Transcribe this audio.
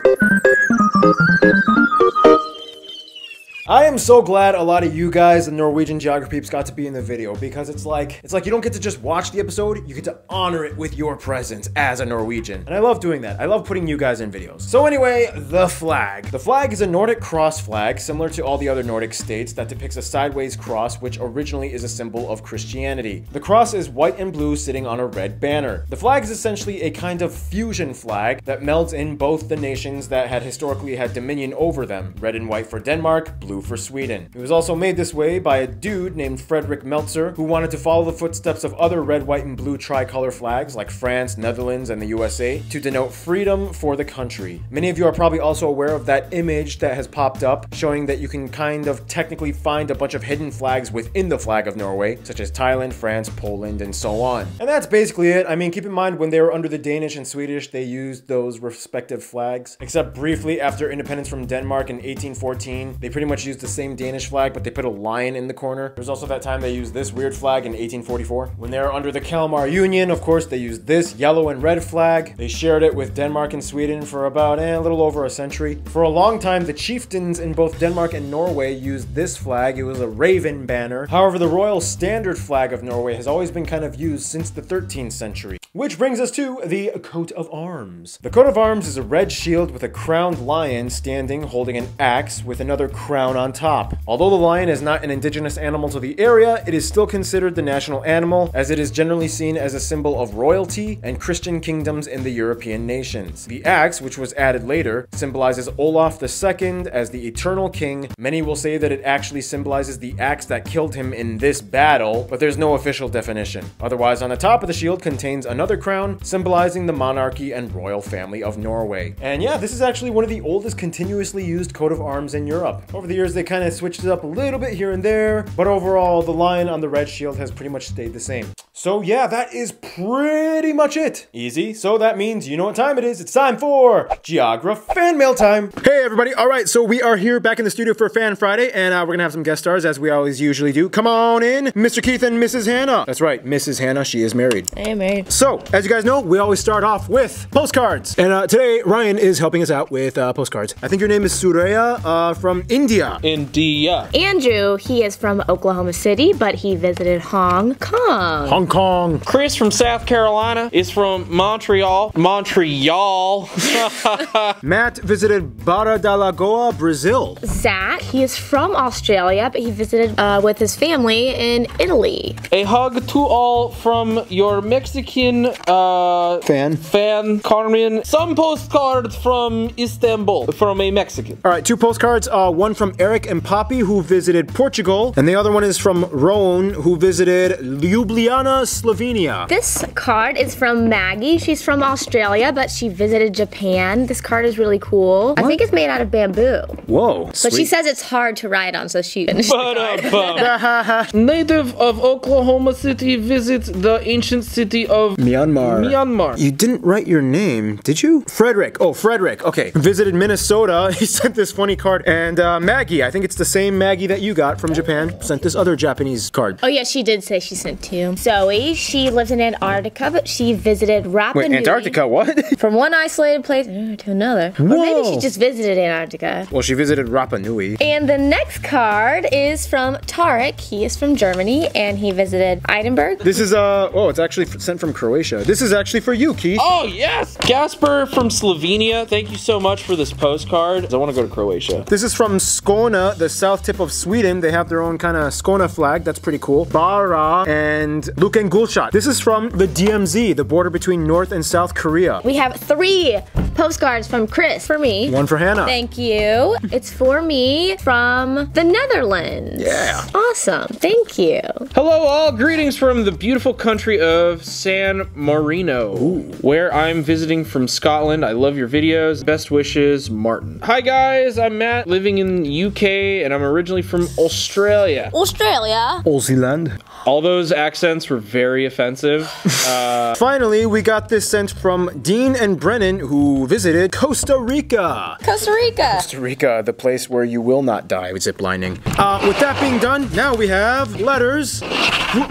I am so glad a lot of you guys, the Norwegian geography peeps, got to be in the video because it's like it's like you don't get to just watch the episode, you get to honor it with your presence as a Norwegian. And I love doing that. I love putting you guys in videos. So anyway, the flag. The flag is a Nordic cross flag, similar to all the other Nordic states, that depicts a sideways cross, which originally is a symbol of Christianity. The cross is white and blue sitting on a red banner. The flag is essentially a kind of fusion flag that melds in both the nations that had historically had dominion over them. Red and white for Denmark, blue for Sweden. It was also made this way by a dude named Fredrik Meltzer who wanted to follow the footsteps of other red, white, and blue tricolor flags like France, Netherlands, and the USA to denote freedom for the country. Many of you are probably also aware of that image that has popped up showing that you can kind of technically find a bunch of hidden flags within the flag of Norway, such as Thailand, France, Poland, and so on. And that's basically it. I mean, keep in mind when they were under the Danish and Swedish, they used those respective flags, except briefly after independence from Denmark in 1814, they pretty much used the same Danish flag, but they put a lion in the corner. There's also that time they used this weird flag in 1844. When they were under the Kalmar Union, of course, they used this yellow and red flag. They shared it with Denmark and Sweden for about eh, a little over a century. For a long time, the chieftains in both Denmark and Norway used this flag. It was a raven banner. However, the royal standard flag of Norway has always been kind of used since the 13th century. Which brings us to the coat of arms. The coat of arms is a red shield with a crowned lion standing holding an axe with another crown on top. Although the lion is not an indigenous animal to the area, it is still considered the national animal as it is generally seen as a symbol of royalty and Christian kingdoms in the European nations. The axe, which was added later, symbolizes Olaf II as the eternal king. Many will say that it actually symbolizes the axe that killed him in this battle, but there's no official definition. Otherwise, on the top of the shield contains another crown, symbolizing the monarchy and royal family of Norway. And yeah, this is actually one of the oldest continuously used coat of arms in Europe. Over the years, they kind of switched it up a little bit here and there, but overall, the lion on the red shield has pretty much stayed the same. So yeah, that is pretty much it. Easy. So that means you know what time it is. It's time for Geogra fan mail time. Hey everybody. All right, so we are here back in the studio for Fan Friday, and uh, we're gonna have some guest stars as we always usually do. Come on in, Mr. Keith and Mrs. Hannah. That's right, Mrs. Hannah. She is married. I am married. So, as you guys know, we always start off with postcards. And uh, today, Ryan is helping us out with uh, postcards. I think your name is Suraya uh, from India. India. Andrew, he is from Oklahoma City, but he visited Hong Kong. Hong Hong Kong. Chris from South Carolina is from Montreal. Montreal. Matt visited Barra da Lagoa, Brazil. Zach, he is from Australia, but he visited uh, with his family in Italy. A hug to all from your Mexican uh, Fan. fan, Carmen. Some postcards from Istanbul from a Mexican. All right, two postcards. Uh, one from Eric and Poppy, who visited Portugal, and the other one is from Roan, who visited Ljubljana, Slovenia. This card is from Maggie. She's from Australia, but she visited Japan. This card is really cool. I think it's made out of bamboo. Whoa. But she says it's hard to ride on, so she finished the card. Ba-da-bum. Native of Oklahoma City visits the ancient city of Myanmar. Myanmar. You didn't write your name, did you? Frederick. Oh, Frederick. Okay. Visited Minnesota. He sent this funny card. And uh, Maggie, I think it's the same Maggie that you got from Japan, sent this other Japanese card. Oh yeah, she did say she sent two. Zoe, she lives in Antarctica, but she visited Rapa Wait, Nui. Antarctica, what? From one isolated place to another. Or maybe she just visited Antarctica. well, she visited Rapa Nui. And the next card is from Tarek. He is from Germany and he visited Edinburgh. This is, uh, oh, it's actually sent from Croatia. This is actually for you, Keith. Oh, yes! Gasper from Slovenia, thank you so much for this postcard. I want to go to Croatia. This is from Skåne, the south tip of Sweden. They have their own kind of Skåne flag. That's pretty cool. Bara and Luken Gulshat. This is from the DMZ, the border between North and South Korea. We have three postcards from Chris for me. One for Hannah. Thank you. It's for me from the Netherlands. Yeah. Awesome. Thank you. Hello, all. Greetings from the beautiful country of San Marino, where I'm visiting from Scotland. I love your videos. Best wishes, Martin. Hi, guys. I'm Matt, living in UK, and I'm originally from Australia. Australia. Zealand. All those accents were very offensive. Uh, Finally, we got this sent from Dean and Brennan, who visited Costa Rica. Costa Rica. Costa Rica, the place where you will not die with ziplining. Uh, with that being done, now we have letters.